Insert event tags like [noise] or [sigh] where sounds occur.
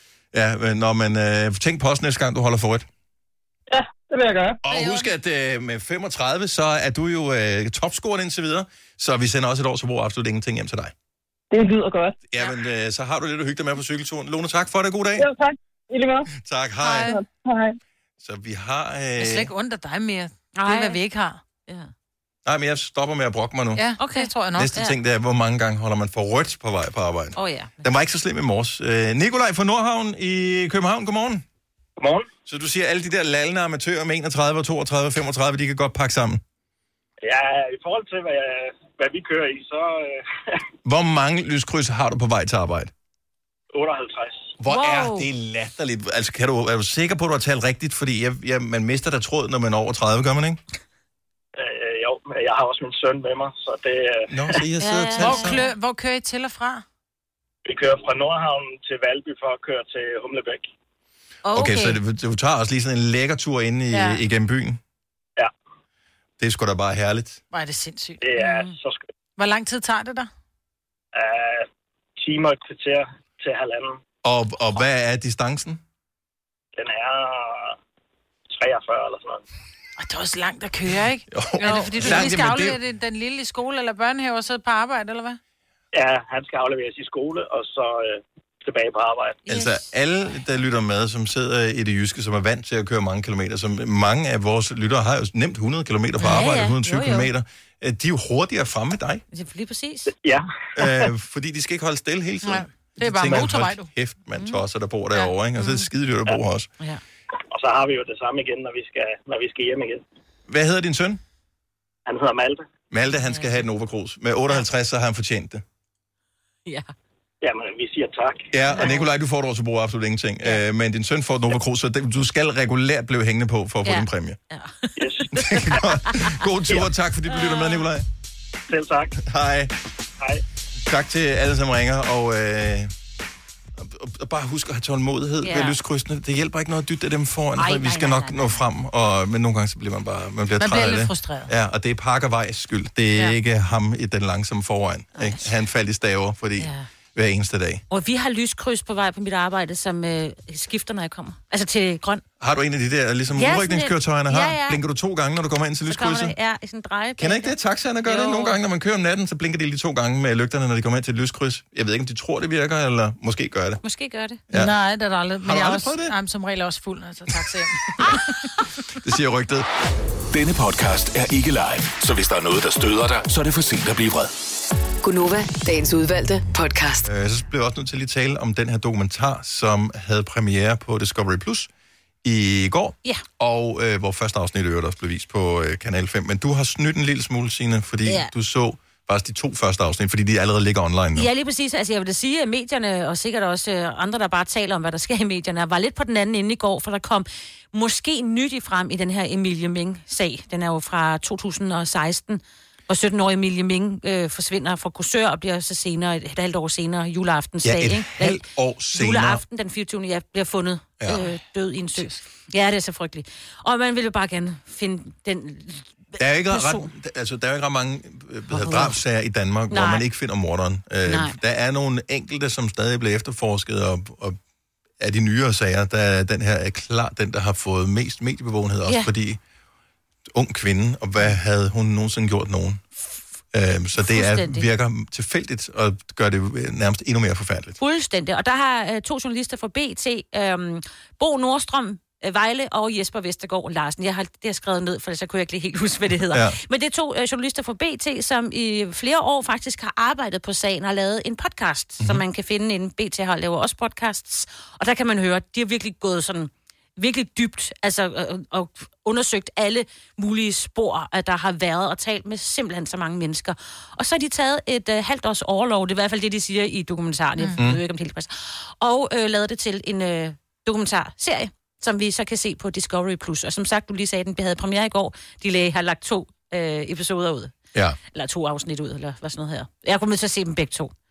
ja, men, når man øh, tænk på os næste gang, du holder for rødt. Ja, det vil jeg gøre. Og husk, at øh, med 35, så er du jo øh, topscoren indtil videre. Så vi sender også et års forbrug af absolut ingenting hjem til dig. Det lyder godt. Jamen, øh, så har du lidt at hygge dig med på cykelturen. Lone, tak for det. God dag. Jo, tak. I lige måde. Tak, hej. hej. Hej. Så vi har... Øh... Jeg er slet ikke ondt af dig mere. Det er, hvad vi ikke har. Ja. Nej, men jeg stopper med at brokke mig nu. Ja, okay. det tror jeg nok. Næste ja. ting, det er, hvor mange gange holder man for rødt på vej på arbejde. Åh oh, ja. Den var ikke så slem i morges. Øh, Nikolaj fra Nordhavn i København, godmorgen. Godmorgen. Så du siger, at alle de der lallende amatører med 31, 32 35, de kan godt pakke sammen. Ja, i forhold til, hvad, hvad vi kører i, så øh, [laughs] Hvor mange lyskryds har du på vej til arbejde? 58. Hvor wow. er det latterligt. Altså, kan du, er du sikker på, at du har talt rigtigt? Fordi jeg, jeg, man mister da tråd, når man er over 30, gør man ikke? Øh, jo, men jeg har også min søn med mig, så det... Øh, Nå, så I har siddet og talt Hvor, klø, hvor kører I til og fra? Vi kører fra Nordhavn til Valby for at køre til Humlebæk. Okay, okay så det, du tager også lige sådan en lækker tur ind i, ja. Ja. igennem byen? Ja. Det er sgu da bare herligt. Hvor er det sindssygt. Mm. Det er så skønt. Hvor lang tid tager det dig? Øh, timer og et kvarter til halvanden. Og, og hvad er distancen? Den er 43 eller sådan noget. Og det er også langt at køre, ikke? Jo. Er det fordi, du Langt, lige skal jamen, aflevere det- det... den lille i skole eller børnehave og så på arbejde, eller hvad? Ja, han skal afleveres i skole, og så øh, tilbage på arbejde. Yes. Altså alle, der lytter med, som sidder i det jyske, som er vant til at køre mange kilometer, som mange af vores lyttere har jo nemt 100 km på arbejde, ja, ja. ja. 120 Jo, jo. km. Øh, De er jo hurtigere fremme med dig, Det er lige præcis. Ja. øh, fordi de skal ikke holde stille hele tiden. Nej, det er bare motorvej, du. Hæft, man tosser, der bor derovre, ikke? og så er det skide dyrt at bo også. Og så har vi jo det samme igen, når vi skal, når vi skal hjem igen. Hvad hedder din søn? Han hedder Malte. Malte, han skal have et Nova Cruz. Med 58, så har han fortjent det. Ja. Jamen, vi siger tak. Ja, og Nikolaj, du får et år til brug absolut ingenting. Ja. Øh, men din søn får et Nova Cruz, så det- du skal regulært blive hængende på for at få Ja. din præmie. [laughs] Yes. God tur, og tak fordi du lytter med, Nikolaj. Selv tak. Hej. Hej. Tak til alle, som ringer, og, øh, og, og bare husk at have tålmodighed Ja. yeah. ved lyskrydsene. Det hjælper ikke noget at dytte af dem foran, Ej, Ej, vi nej, skal nej, nok nå frem, og, men nogle gange så bliver man bare man bliver Man træt bliver af lidt det. frustreret. Ja, og det er Parkervejs skyld. Det er ja. ikke ham i den langsomme foran. Ikke? Han faldt i staver, fordi ja. hver eneste dag. Og vi har lyskryds på vej på mit arbejde, som øh, skifter, når jeg kommer. Altså til grøn. Har du en af de der ligesom Ja, ja, sådan udrykningskøretøjerne lidt. har? Ja, ja. Blinker du to gange, når du kommer ind til Så kommer der, lyskrydset? ja, i sådan en drejebænk. Kender I ikke det? Taxaerne gør jo. det Jo. nogle gange, når man kører om natten, så blinker de lige to gange med lygterne, når de kommer ind til et lyskryds. Jeg ved ikke, om de tror, det virker, eller måske gør det. Måske gør det. Ja. Nej, det er der aldrig. Men Har du jeg er aldrig også, prøvet det? Jamen, som regel er jeg også fuld, altså tak [laughs] selv. Det siger rygtet. Denne podcast er ikke live, så hvis der er noget, der støder dig, så er det for sent at blive vred. Gunova, dagens udvalgte podcast. Øh, så blev jeg også nødt til at lige tale om den her dokumentar, som havde premiere på Discovery Plus i går, Ja. og øh, hvor første afsnit i øvrigt også blev vist på øh, Kanal 5. Men du har snydt en lille smule, Signe, fordi Ja. ja. du så faktisk de to første afsnit, fordi de allerede ligger online nu. Ja, lige præcis. Altså, jeg vil da sige, at medierne, og sikkert også øh, andre, der bare taler om, hvad der sker i medierne, var lidt på den anden ende i går, for der kom måske nyt i frem i den her Emilie Ming-sag. Den er jo fra 2016, hvor 17-årige Emilie Ming øh, forsvinder fra kursør og bliver så senere, et, et halvt år senere, juleaftens Ja, dag. et ikke? halvt år senere. Juleaften den 24. ja, bliver fundet Ja. ja. øh, død i en sø. Ja, det er så frygteligt. Og man vil jo bare gerne finde den Der er jo ikke person. ret, altså, der er jo ikke ret mange øh, hvad hedder, drabsager i Danmark, Nej. hvor Nej. man ikke finder morderen. Øh, Nej. der er nogle enkelte, som stadig bliver efterforsket, og, og af de nyere sager, der er den her er klart den, der har fået mest mediebevågenhed, også Ja. ja. fordi ung kvinde, og hvad havde hun nogensinde gjort nogen? Øhm, så det er, Fuldstændig. virker tilfældigt og gør det øh, nærmest endnu mere forfærdeligt. Fuldstændig. Og der har øh, to journalister fra BT, øh, Bo Nordstrøm, øh, Vejle og Jesper Vestergaard Larsen. Jeg har det har jeg skrevet ned, for så kunne jeg ikke lige helt huske, hvad det hedder. Ja. Ja. Men det er to øh, journalister fra BT, som i flere år faktisk har arbejdet på sagen og har lavet en podcast, mm-hmm. som man kan finde inden BT har laver også podcasts. Og der kan man høre, de har virkelig gået sådan virkelig dybt, altså øh, og undersøgt alle mulige spor, at der har været og talt med simpelthen så mange mennesker. Og så har de taget et øh, halvt års overlov, det er i hvert fald det, de siger i dokumentaren, mm. Mm. jeg ved ikke om det er helt præcis, og øh, lavet det til en øh, dokumentarserie, som vi så kan se på Discovery+. Plus. Og som sagt, du lige sagde, den havde premiere i går, de lagde, har lagt to øh, episoder ud, Ja. eller to afsnit ud, eller hvad sådan noget her. Jeg kommer til at se dem begge to.